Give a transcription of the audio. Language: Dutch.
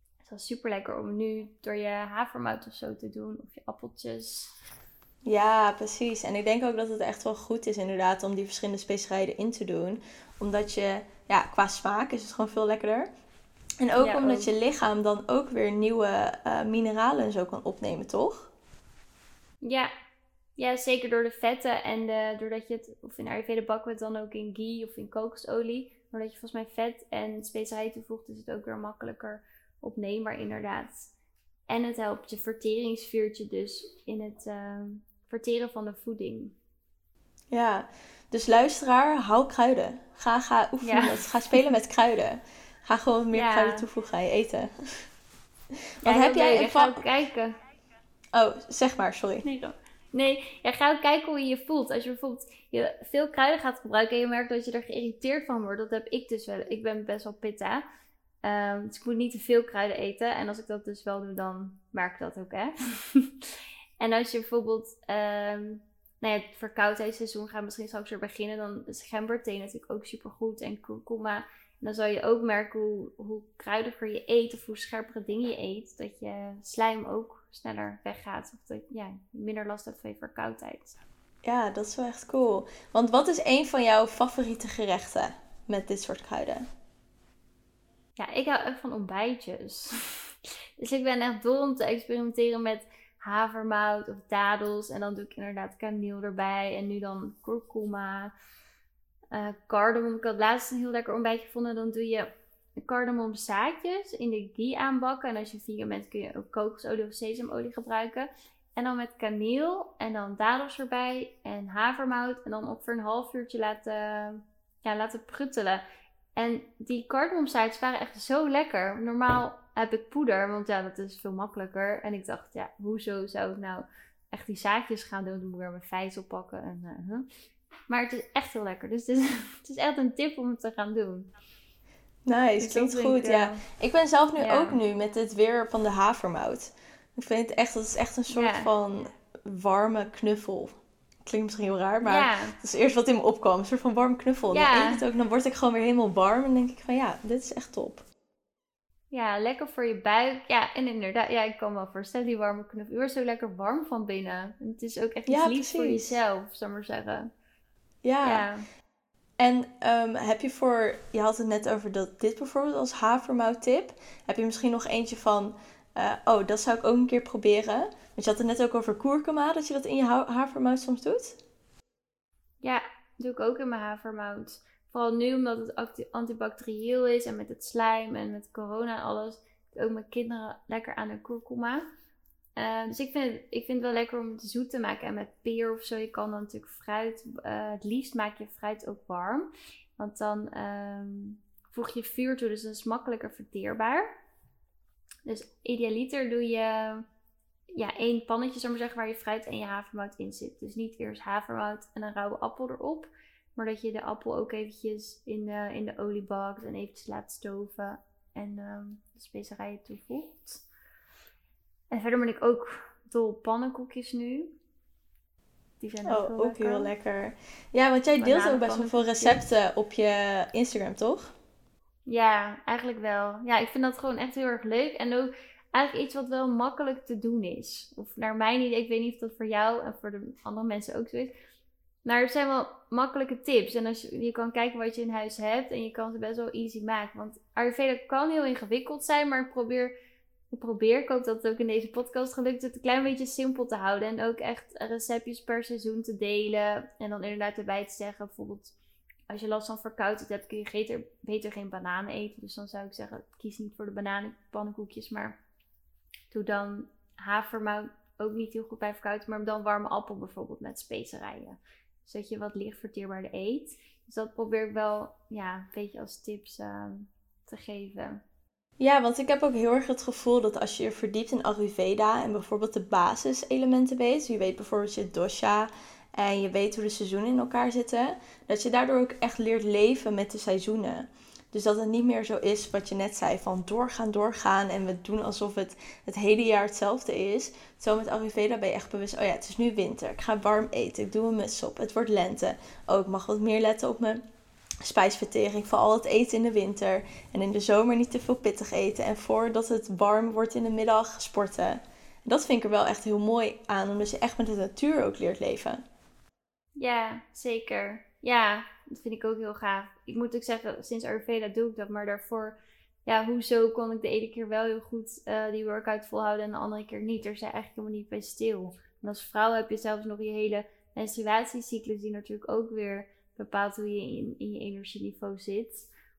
is super lekker om nu door je havermout of zo te doen. Of je appeltjes. Ja, precies. En ik denk ook dat het echt wel goed is inderdaad om die verschillende specerijen in te doen. Omdat je, ja, qua smaak is het gewoon veel lekkerder. En ook omdat je lichaam dan ook weer nieuwe uh, mineralen zo kan opnemen, toch? Ja. ja, zeker door de vetten en de, doordat je het, of in Ayurveda bakken we het dan ook in ghee of in kokosolie. Doordat je volgens mij vet en specerijen toevoegt, is het ook weer makkelijker opneembaar inderdaad. En het helpt je verteringsvuurtje dus in het uh, verteren van de voeding. Ja, dus luisteraar, hou kruiden. Ga, ga oefenen, ga spelen met kruiden. Ga gewoon meer kruiden toevoegen aan je eten. Wat heb jij? Kijken. Oh, zeg maar, sorry. Nee, dan. Nee, ja, ga ook kijken hoe je je voelt. Als je bijvoorbeeld je veel kruiden gaat gebruiken en je merkt dat je er geïrriteerd van wordt. Dat heb ik dus wel. Ik ben best wel pitta. Um, dus ik moet niet te veel kruiden eten. En als ik dat dus wel doe, dan merk ik dat ook echt. en als je bijvoorbeeld... Um, nou ja, verkoudheidsseizoen gaat misschien straks weer beginnen. Dan is gemberthee natuurlijk ook super goed. En kurkuma. En dan zal je ook merken hoe, hoe kruidiger je eet. Of hoe scherpere dingen je eet. Dat je slijm ook sneller weggaat. Of dat ja, je minder last hebt van je verkoudheid. Ja, dat is wel echt cool. Want wat is een van jouw favoriete gerechten met dit soort kruiden? Ja, ik hou echt van ontbijtjes. dus ik ben echt dol om te experimenteren met havermout of dadels. En dan doe ik inderdaad kaneel erbij. En nu dan kurkuma. Uh, cardamom. Ik had laatst een heel lekker ontbijtje gevonden. Dan doe je cardamomzaadjes in de ghee aanbakken. En als je vegan bent kun je ook kokosolie of sesamolie gebruiken. En dan met kaneel en dan dadels erbij en havermout. En dan ongeveer een half uurtje laten, ja, laten pruttelen. En die cardamomzaadjes waren echt zo lekker. Normaal heb ik poeder, want ja, dat is veel makkelijker. En ik dacht, ja, hoezo zou ik nou echt die zaadjes gaan doen? Dan moet ik weer mijn vijzel pakken. En, uh, Maar het is echt heel lekker. Dus het is, het is echt een tip om het te gaan doen. Nice, dus klinkt goed, ja. Ik ben zelf nu ook nu met het weer van de havermout. Ik vind het echt, dat is echt een soort van warme knuffel. Klinkt misschien heel raar, maar dat is eerst wat in me opkwam. Een soort van warm knuffel. Dan eet het ook, dan word ik gewoon weer helemaal warm. En denk ik van ja, dit is echt top. Ja, lekker voor je buik. Ja, en inderdaad, ja, ik kan wel voorstellen, die warme knuffel. Je wordt zo lekker warm van binnen. het is ook echt iets liefs voor jezelf, zou maar zeggen. Ja. ja. En um, heb je voor, je had het net over dat dit bijvoorbeeld als havermout tip. Heb je misschien nog eentje van, uh, oh, dat zou ik ook een keer proberen. Want je had het net ook over kurkuma, dat je dat in je havermout soms doet. Ja, doe ik ook in mijn havermout. Vooral nu omdat het antibacterieel is en met het slijm en met corona en alles. Ook mijn kinderen lekker aan de kurkuma. Uh, dus ik vind, ik vind het wel lekker om het zoet te maken. En met peer of zo, je kan dan natuurlijk fruit. Uh, het liefst maak je fruit ook warm. Want dan um, voeg je vuur toe, dus dat is makkelijker verteerbaar. Dus idealiter doe je ja, één pannetje, zou maar zeggen, waar je fruit en je havermout in zit. Dus niet eerst havermout en een rauwe appel erop. Maar dat je de appel ook eventjes in de, in de olie bakt en eventjes laat stoven. En um, de specerijen toevoegt. En verder ben ik ook dol pannenkoekjes nu. Die zijn ook, oh, heel, ook lekker. heel lekker. Ja, want jij deelt ook best wel veel recepten op je Instagram, toch? Ja, eigenlijk wel. Ja, ik vind dat gewoon echt heel erg leuk. En ook eigenlijk iets wat wel makkelijk te doen is. Of naar mijn idee, ik weet niet of dat voor jou en voor de andere mensen ook zo is. Maar het zijn wel makkelijke tips. En als je, je kan kijken wat je in huis hebt en je kan ze best wel easy maken. Want Ayurveda kan heel ingewikkeld zijn, maar ik probeer, ik probeer, ik hoop dat het ook in deze podcast gelukt, het een klein beetje simpel te houden. En ook echt receptjes per seizoen te delen. En dan inderdaad erbij te zeggen, bijvoorbeeld als je last van verkoudheid hebt, kun je beter, geen bananen eten. Dus dan zou ik zeggen, kies niet voor de bananenpannenkoekjes, maar doe dan havermout ook niet heel goed bij verkoudheid, maar dan warme appel bijvoorbeeld met specerijen. Zodat je wat licht verteerbaarder eet. Dus dat probeer ik wel ja, een beetje als tips uh, te geven. Ja, want ik heb ook heel erg het gevoel dat als je je verdiept in Ayurveda en bijvoorbeeld de basiselementen weet, je weet bijvoorbeeld je dosha en je weet hoe de seizoenen in elkaar zitten, dat je daardoor ook echt leert leven met de seizoenen. Dus dat het niet meer zo is wat je net zei, van doorgaan, doorgaan en we doen alsof het het hele jaar hetzelfde is. Zo met Ayurveda ben je echt bewust, oh ja, het is nu winter, ik ga warm eten, ik doe een muts op, het wordt lente. Oh, ik mag wat meer letten op mijn spijsvertering, vooral het eten in de winter. En in de zomer niet te veel pittig eten en voordat het warm wordt in de middag sporten. dat vind ik er wel echt heel mooi aan, omdat je echt met de natuur ook leert leven. Ja, zeker. Ja, dat vind ik ook heel gaaf. Ik moet ook zeggen, sinds Ayurveda doe ik dat. Maar daarvoor, ja, hoezo kon ik de ene keer wel heel goed uh, die workout volhouden en de andere keer niet? Er zijn eigenlijk helemaal niet bij stil. En als vrouw heb je zelfs nog je hele menstruatiecyclus die natuurlijk ook weer bepaalt hoe je in, in je energieniveau zit.